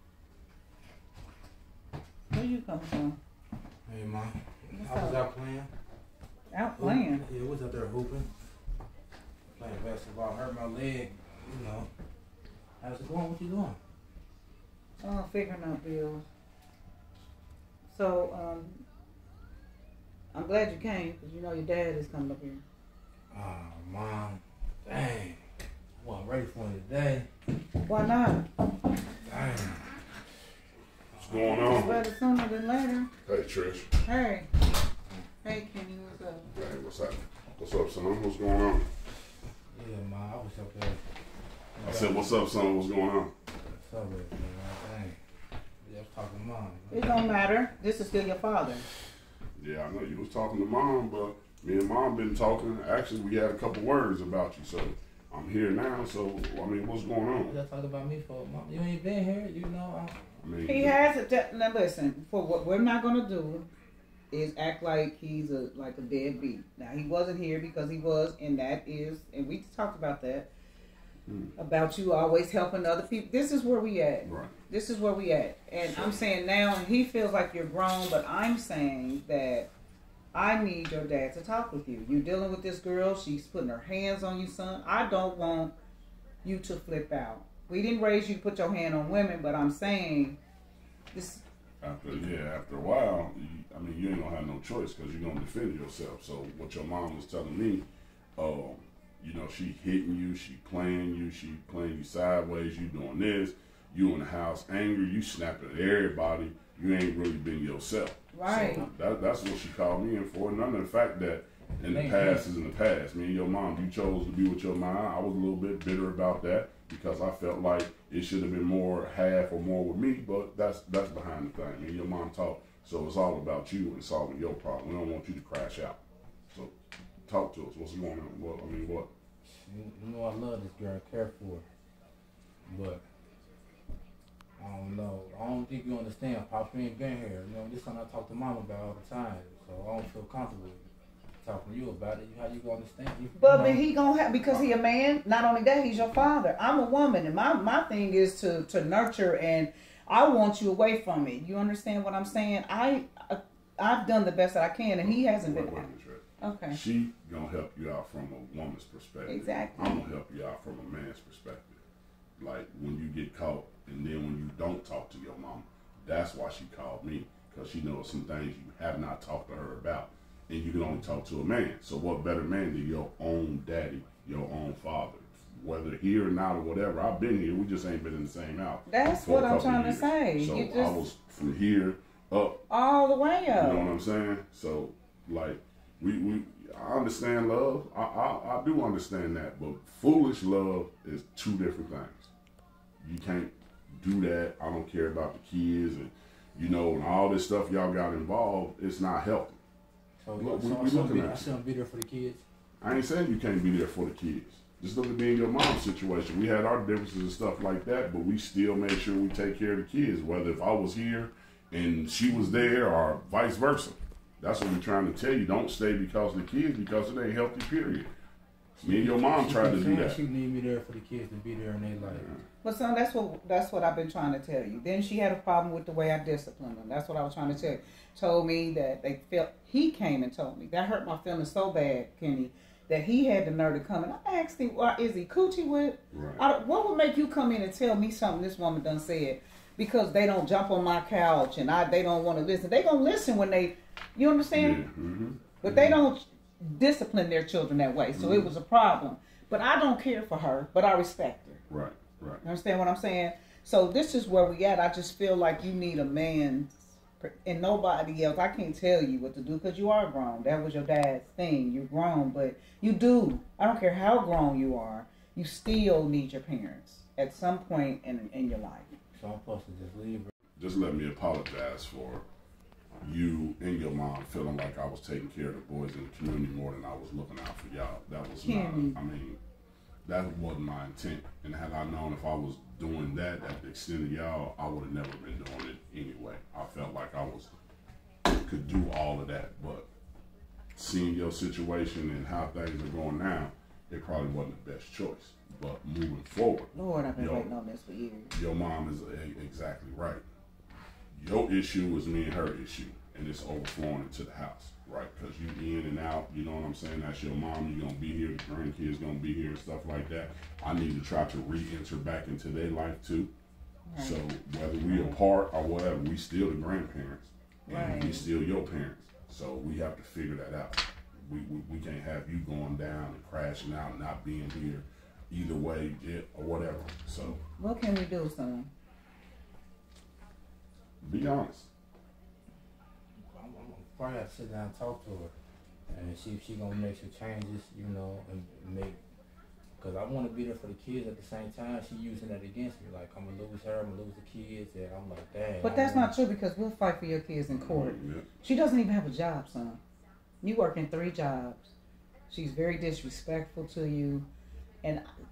Where you come from? Hey, mom. What's I was up? out playing. Out playing. Yeah, was out there hooping. Playing basketball. Hurt my leg. You know. How's it going? What you doing? Oh, figuring out bills. So, um, I'm glad you came because you know your dad is coming up here. Oh, mom. Dang. I wasn't ready for it today. Why not? Dang. What's going It's on? better sooner than later. Hey Trish. Hey. Hey, Kenny, what's up? Hey, what's happening? What's up, son? What's going on? Yeah, mom. I was up there. I said, what's up, son? What's going on? What's up with man? Dang. Yeah, I was talking to mom. It don't matter. This is still your father. Yeah, I know you was talking to mom, but me and mom been talking. Actually, we had a couple words about you, so I'm here now. So, I mean, what's going on? y'all talking about me for, mom? You ain't been here. You know. I, I mean, He has a te- now. Listen, for what we're not gonna do is act like he's a like a deadbeat. Now he wasn't here because he was, and that is, and we talked about that Hmm. about you always helping other people. This is where we at. right. This is where we at, and I'm saying now, and he feels like you're grown, but I'm saying that. I need your dad to talk with you. You're dealing with this girl. She's putting her hands on you, son. I don't want you to flip out. We didn't raise you to put your hand on women, but I'm saying this After yeah, after a while, you, I mean, you ain't gonna have no choice because you're gonna defend yourself. So, what your mom was telling me, um, you know, she hitting you, she playing you, she playing you sideways. You doing this, you in the house angry, you snapping at everybody. You ain't really been yourself. Right. So that, that's what she called me in for. None of the fact that in the Man. past is in the past. Me and your mom, you chose to be with your mom. I was a little bit bitter about that because I felt like it should have been more half or more with me. But that's that's behind the thing. Me and your mom talked. so it's all about you and solving your problem. We don't want you to crash out. So talk to us. What's going on? What I mean, what? You, you know I love this girl, I care for her. But I don't know. I don't think you understand, Pops. You ain't been here. You know, this something I talk to mom about all the time. So I don't feel comfortable talking to you about it. How you gonna understand? You, But you but know, he gonna have because he a man. Not only that, he's your father. I'm a woman, and my my thing is to to nurture, and I want you away from me. You understand what I'm saying? I, I I've done the best that I can, and he hasn't Wait, been. wait a minute, Trey. Okay, She gonna help you out from a woman's perspective. Exactly. I'm gonna help you out from a man's perspective. Like when you get caught, and then when you don't talk to your mom, that's why she called me because she knows some things you have not talked to her about, and you can only talk to a man. So what better man than your own daddy, your own father? Whether here or not or whatever, I've been here. We just ain't been in the same house. That's what I'm trying to say. So You I was from here up all the way up. you know what I'm saying? So, like, we, we I understand love. I, I I do understand that, but foolish love is two different things. You can't do that. I don't care about the kids and you know and all this stuff y'all got involved. It's not healthy. so, look, so we- looking be, at I shouldn't be there for the kids. I ain't saying you can't be there for the kids. Just look at me and your mom's situation. We had our differences and stuff like that, but we still made sure we take care of the kids, whether if I was here and she was there or vice versa. That's what we're trying to tell you. Don't stay because of the kids because it ain't healthy, period. Me and your mom She tried to keeps do saying that. She need me there for the kids to be there in their life. But son, that's what that's what I've been trying to tell you. Then she had a problem with the way I disciplined them. That's what I was trying to tell you. Told me that they felt he came and told me that hurt my feelings so bad, Kenny, that he had the nerve to come and I asked him, well, "Is he coochie with?" Right. I what would make you come in and tell me something this woman done said? Because they don't jump on my couch and I they don't want to listen. They gonna listen when they, you Yeah. understand? hmm But they don't discipline their children that way. So it mm-hmm. was a problem. But I don't care for her, but I respect her. Right. Right. You understand what I'm saying? So this is where we at. I just feel like you need a man and nobody else. I can't tell you what to do because you are grown. That was your dad's thing. You're grown, but you do. I don't care how grown you are. You still need your parents at some point in in your life. So I'm supposed to just leave her. Just let me apologize for you and your mom feeling like I was taking care of the boys in the community more than I was looking out for y'all. That was not. I mean, that wasn't my intent. And had I known if I was doing that at the extent of y'all, I would have never been doing it anyway. I felt like I was could do all of that, but seeing your situation and how things are going now, it probably wasn't the best choice. But moving forward, Lord, I've been Yo. waiting on this for years. your mom is a- exactly right. Your issue is me and her issue, and it's overflowing into the house, right? Because you in and out, you know what I'm saying? That's your mom. You're gonna be here. The grandkids gonna be here and stuff like that. I need to try to re-enter back into their life too. So whether we apart or whatever, we still the grandparents, and we still your parents. So we have to figure that out. We, we, we can't have you going down and crashing out, and not being here, either way, it, or whatever. So What can we do, son? Be honest. I'm, I'm probably have to sit down and talk to her and see if she gonna make some changes, you know, and make. Cause I want to be there for the kids at the same time. She using that against me, like I'm gonna lose her, I'm gonna lose the kids, and I'm like, dang. But that's not true because we'll fight for your kids in court. Mm-hmm. Yeah. She doesn't even have a job, son. You work in three jobs. She's very disrespectful to you, and